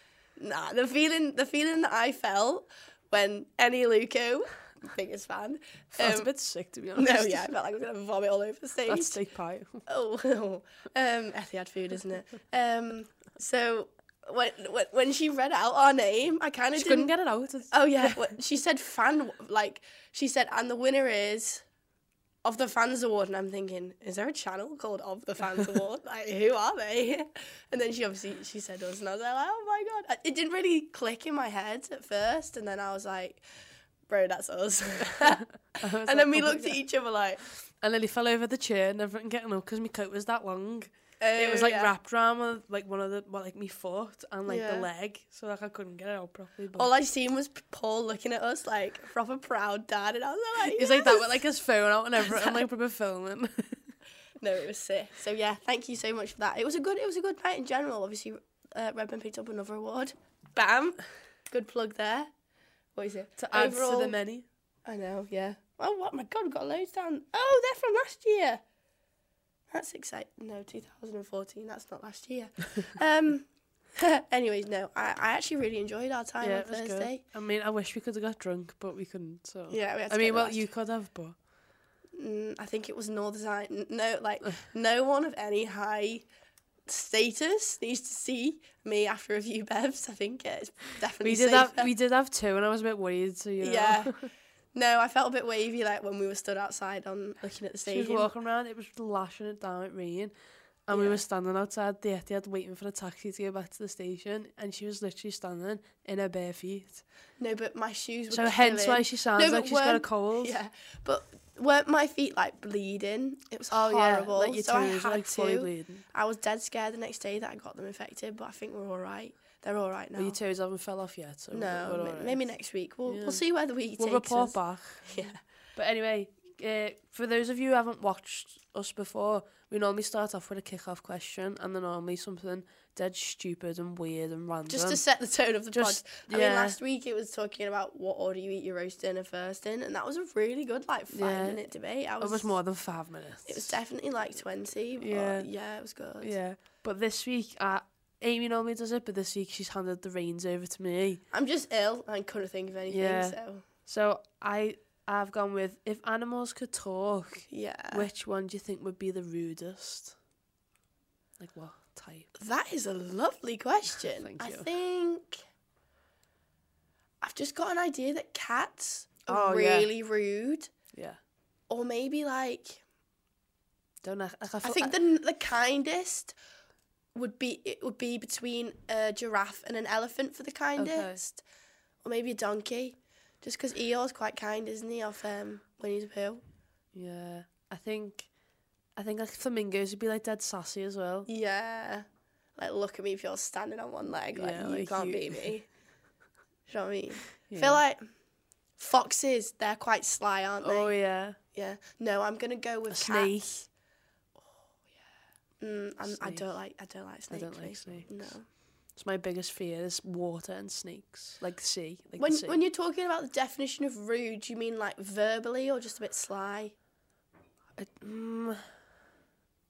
nah, the feeling the feeling that I felt when Annie Luco, biggest fan. A um, bit sick to be honest. no, yeah, I felt like I was gonna vomit all over the stage. That's steak pie. Oh, um, Etihad food, isn't it? Um, so when, when when she read out our name, I kind of couldn't get it out. Oh yeah, she said fan like she said, and the winner is of the fans award, and I'm thinking, is there a channel called of the fans award? Like who are they? And then she obviously she said us, and I was like, oh my god, it didn't really click in my head at first, and then I was like, bro, that's us. and then we looked at each other like, And then he fell over the chair and everything getting up because my coat was that long. it Oh, was like yeah. wrapped around like one of the well, like me foot and like the leg, so like I couldn't get it out properly. But all I seen was Paul looking at us like proper proud dad, and I was like, He's like that with "Yes." like his phone out and everything, like proper filming. No, it was sick. So yeah, thank you so much for that. It was a good, it was a good night in general. Obviously, uh, Redmen picked up another award. Bam, good plug there. What is it? to add to the many. I know, yeah. Oh, what my god, we've got loads down. Oh, they're from last year. That's exciting. No, 2014. That's not last year. um. anyways, no, I, I actually really enjoyed our time Yeah, on was good. Thursday. I mean, I wish we could have got drunk, but we couldn't. So Yeah, we had to I mean, well, you could have, but Mm, I think it was Northern Ireland. N- No, like no one of any high status needs to see me after a few bevs. I think it's definitely we did safer. have we did have two, and I was a bit worried. So you know, Yeah. No, I felt a bit wavy like when we were stood outside on looking at the she was walking around. It was lashing it down at rain. And we were standing outside the Etihad waiting for a taxi to go back to the station, and she was literally standing in her bare feet. No, but my shoes were So hence why she sounds No, like she's got a cold. Yeah, but weren't my feet like bleeding? It was Oh horrible. yeah, like your so I had like to. bleeding. I was dead scared the next day that I got them infected, but I think we're all right. They're all right now. Well, your toes haven't fell off yet. So no, we're ma- alright. maybe next week. We'll Yeah. we'll see where the week We'll report us. back. Yeah. But anyway, uh, for those of you who haven't watched us before, we normally start off with a kick-off question, and then normally something dead stupid and weird and random. Just to set the tone of the Just- pod. I mean, yeah. last week it was talking about what order you eat your roast dinner first in, and that was a really good like five Yeah. minute debate. I it was, was more than five minutes. It was definitely like twenty. But Yeah. yeah, it was good. Yeah, but this week, uh, Amy normally does it, but this week she's handed the reins over to me. I'm just ill and couldn't think of anything. Yeah. So So I I've gone with if animals could talk, yeah, which one do you think would be the rudest? Like what type? that is a lovely question. Thank you. I think I've just got an idea that cats Oh, are yeah. really rude, Yeah. or maybe like Don't know. Like, I, I think the the kindest would be it would be between a giraffe and an elephant for the kindest, or maybe a donkey, just because Eeyore's quite kind, isn't he? of um, Winnie the Pooh. Yeah, I think, I think like flamingos would be like dead sassy as well. Yeah, like look at me if you're standing on one leg, like Yeah, you like can't you- beat me. Do you know what I mean? I Yeah. feel like foxes, they're quite sly, aren't they? Oh yeah, Yeah. No, I'm gonna go with a snake. cats. Mm, I'm, I Snake. don't like. I don't like I snakes. don't like snakes. No. It's my biggest fear is water and snakes, like the sea. Like When the sea. when you're talking about the definition of rude, do you mean like verbally or just a bit sly? I- mm,